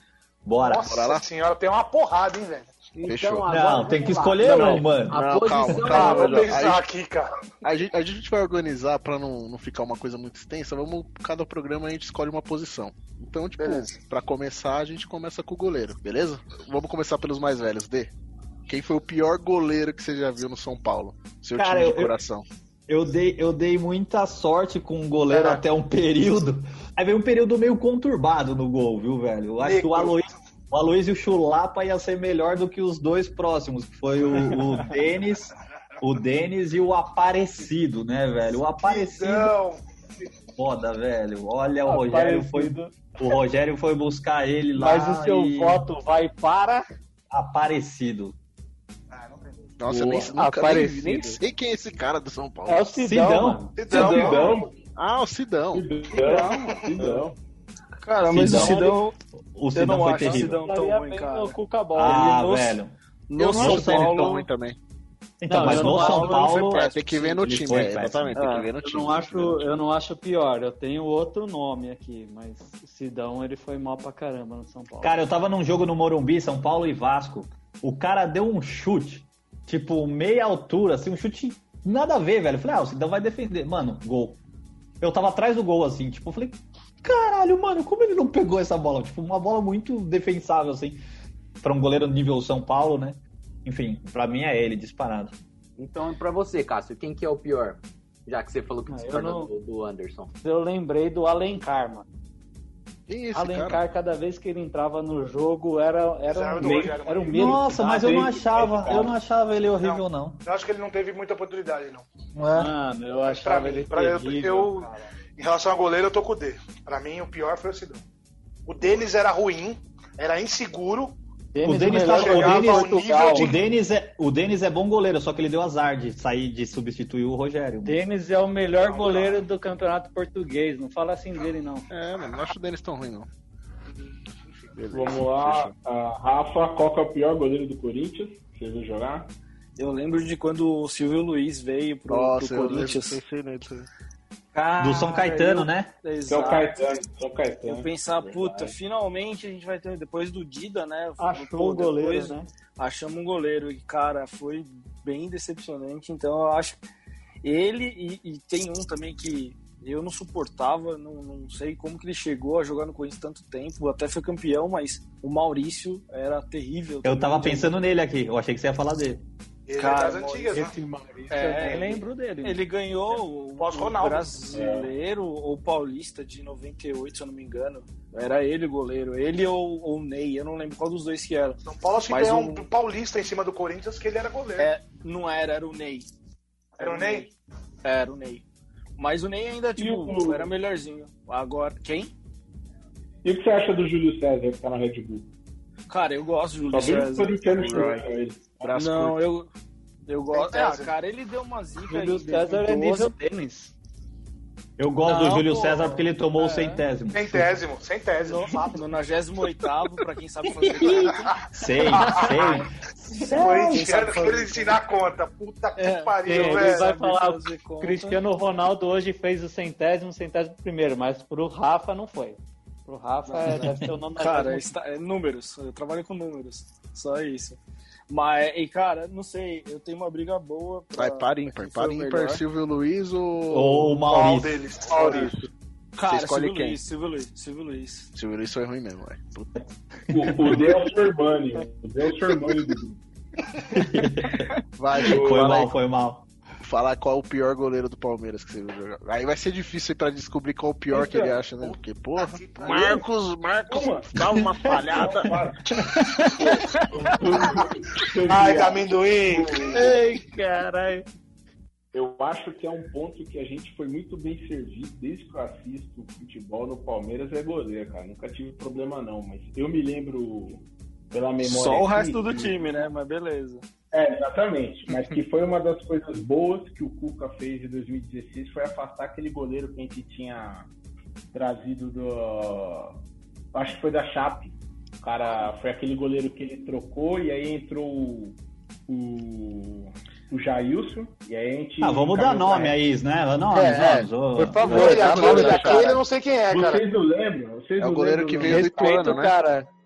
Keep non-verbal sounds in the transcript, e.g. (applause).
Bora. Nossa Bora lá. senhora, tem uma porrada, hein, velho? Fechou. Não, tem que escolher Não, um, mano. não, calma, calma. vou Jorge. pensar Aí- aqui, cara. A gente, a gente vai organizar pra não, não ficar uma coisa muito extensa. Vamos, cada programa a gente escolhe uma posição. Então, tipo, pra começar, a gente começa com o goleiro, beleza? Vamos começar pelos mais velhos, D. Quem foi o pior goleiro que você já viu no São Paulo? Seu Cara, time eu- de coração. Eu dei, eu dei muita sorte com o goleiro até um período. Aí veio um período meio conturbado no gol, viu, velho? Eu acho que o Aloysio, o Aloysio Chulapa ia ser melhor do que os dois próximos, que foi o, o (laughs) Denis, o Denis e o Aparecido, né, velho? O Aparecido. é Foda, velho. Olha, o Rogério foi. O Rogério foi buscar ele lá. Mas o seu e- voto vai para. Aparecido. Nossa, eu Boa. nem, nunca- nem- Aparecido. nem sei quem é esse cara do São Paulo. É o Sidão, Sidão. mano. Sidão. Sidão. Ah, o Sidão. Sidão, Sidão. Cara, Tá, mas Sidão, o Sidão. O eu Sidão tá não foi acho o terrível. Sidão Estaria tão ruim, bem cara. no Cucabol. Ah, Ele nos- velho. Eu No não acho o São Paulo... tão Paulo- ruim também. Então, mas no São Paulo. É, tem que ver no time, é, exatamente, Ah, tem que ver no Ah, eu time. não acho, eu não acho pior. Eu tenho outro nome aqui, mas o Sidão ele foi mal pra caramba no São Paulo. Cara, eu tava num jogo no Morumbi, São Paulo e Vasco. O cara deu um chute, tipo, meia altura, assim, um chute nada a ver, velho. Eu falei, ah, o Sidão vai defender. Mano, gol. Eu tava atrás do gol, assim, tipo, eu falei, caralho, mano, como ele não pegou essa bola? Tipo, uma bola muito defensável, assim, pra um goleiro nível São Paulo, né? Enfim, pra mim é ele, disparado. Então, pra você, Cássio, quem que é o pior? Já que você falou que Ah, eu discorda não- do, do Anderson. Eu lembrei do Alencar, mano. Quem é esse Alencar, cara? cada vez que ele entrava no jogo, era, era, Reserva um, é do medo, Rogério era um medo. Nossa, mas eu não achava, é eu não achava ele horrível, não. Eu acho que ele não teve muita oportunidade, não. Mano, eu Pra achava mim, ele pra- eu- terrível. eu, em relação a goleiro, eu tô com o D. Pra mim, o pior foi o Sidão. O Denis era ruim, era inseguro. O é é Denis, tá, não chegava o, Denis, ao nível de o Denis é, o Denis é bom goleiro, só que ele deu azar de sair de substituir o Rogério. Denis é o melhor goleiro do campeonato português. Não fala assim dele, não. É, mano, não acho o Denis tão ruim, não. Vamos lá, a Rafa, qual que é o pior goleiro do Corinthians? Você viu jogar? Eu lembro de quando o Silvio Luiz veio pro, Nossa, pro eu Corinthians. lembro, pensei nele. Cara, Do São Caetano, né? Exato. São Caetano, São Caetano. É Eu pensar, Verdade. puta, finalmente a gente vai ter, depois do Dida, né? Achou Pô, um goleiro, né? Achamos um goleiro. E, cara, foi bem decepcionante. Então, eu acho... Ele e, e tem um também que eu não suportava, não, não sei como que ele chegou a jogar no Corinthians tanto tempo, até foi campeão, mas o Maurício era terrível. Eu também, tava então- pensando nele aqui, eu achei que você ia falar dele. Ele Cara, é das antigas, esse né? É, eu lembro dele. Ele ganhou o Pós-Ronaldo. brasileiro ou paulista de 98, se eu não me engano. Era ele o goleiro. Ele ou ou o Ney, eu não lembro qual dos dois que era. São Paulo acho que Mas ganhou o- um paulista em cima do Corinthians que ele era goleiro. É, não era, era o Ney. Era o Ney? Era o Ney. Mas o Ney ainda, tipo, o- era melhorzinho. Agora, quem? E o que você acha do Júlio César que tá na Red Bull? Cara, eu gosto do Júlio Talvez os César. corintianos conheçam um ele. Braço Não, curto. eu, eu gosto. Tem Ah, César. cara, ele deu um uma zica Júlio aí, César é 2012. nível tênis. Eu gosto Não, do Júlio pô. É. César porque ele tomou o centésimo. Centésimo, centésimo. No 98 pra quem sabe fazer conta. Sei, (laughs) sei. Corintiano querendo ensinar a conta. Puta que É, pariu, ele velho. vai falar, fazer o conta. Cristiano Ronaldo hoje fez o centésimo, centésimo primeiro, mas pro Rafa não foi. Pro Rafa é, deve ser o nome da Cara, mesma- está- é números. Eu trabalho com números. Só isso. Mas, e cara, não sei. Eu tenho uma briga boa. Pra, Vai, par ímpar. pra Par quem foi Ah, o ímpar, melhor. Silvio Luiz ou. Ou o Maurício. Qual deles? Maurício. Cara, Você escolhe Silvio quem? Luiz, Silvio Luiz, Silvio Luiz. Silvio Luiz foi ruim mesmo, velho. Puta. O, o Deus Urbani. O Deus Urbani do grupo. Vai, Ju, Foi fala mal, aí. foi mal. Falar qual o pior goleiro do Palmeiras que você viu jogar. Aí vai ser difícil pra descobrir qual o pior que ele acha, né? Porque, porra. Marcos, Marcos, dá (laughs) uma falhada. Ai, tá da amendoim. Ei, caralho. Eu acho que é um ponto que a gente foi muito bem servido desde que eu assisto futebol no Palmeiras é goleiro, cara. Nunca tive problema não, mas eu me lembro pela memória. Só o aqui, resto do que- time, né? Mas beleza. É, exatamente. Mas que foi uma das coisas boas que o Cuca fez em 2016 foi afastar aquele goleiro que a gente tinha trazido do. Acho que foi da Chape. O cara foi aquele goleiro que ele trocou e aí entrou o. o... o Jailson, e aí a gente. Ah, vamos dar encaminhou nome pra- aí, né? Não, É, é. não, Por favor, Não, dá não, nome não, daquele, cara. eu não sei quem é, cara. Vocês não lembram? Vocês É o não goleiro lembram, que não. veio do Ituano, Respeito, né? cara.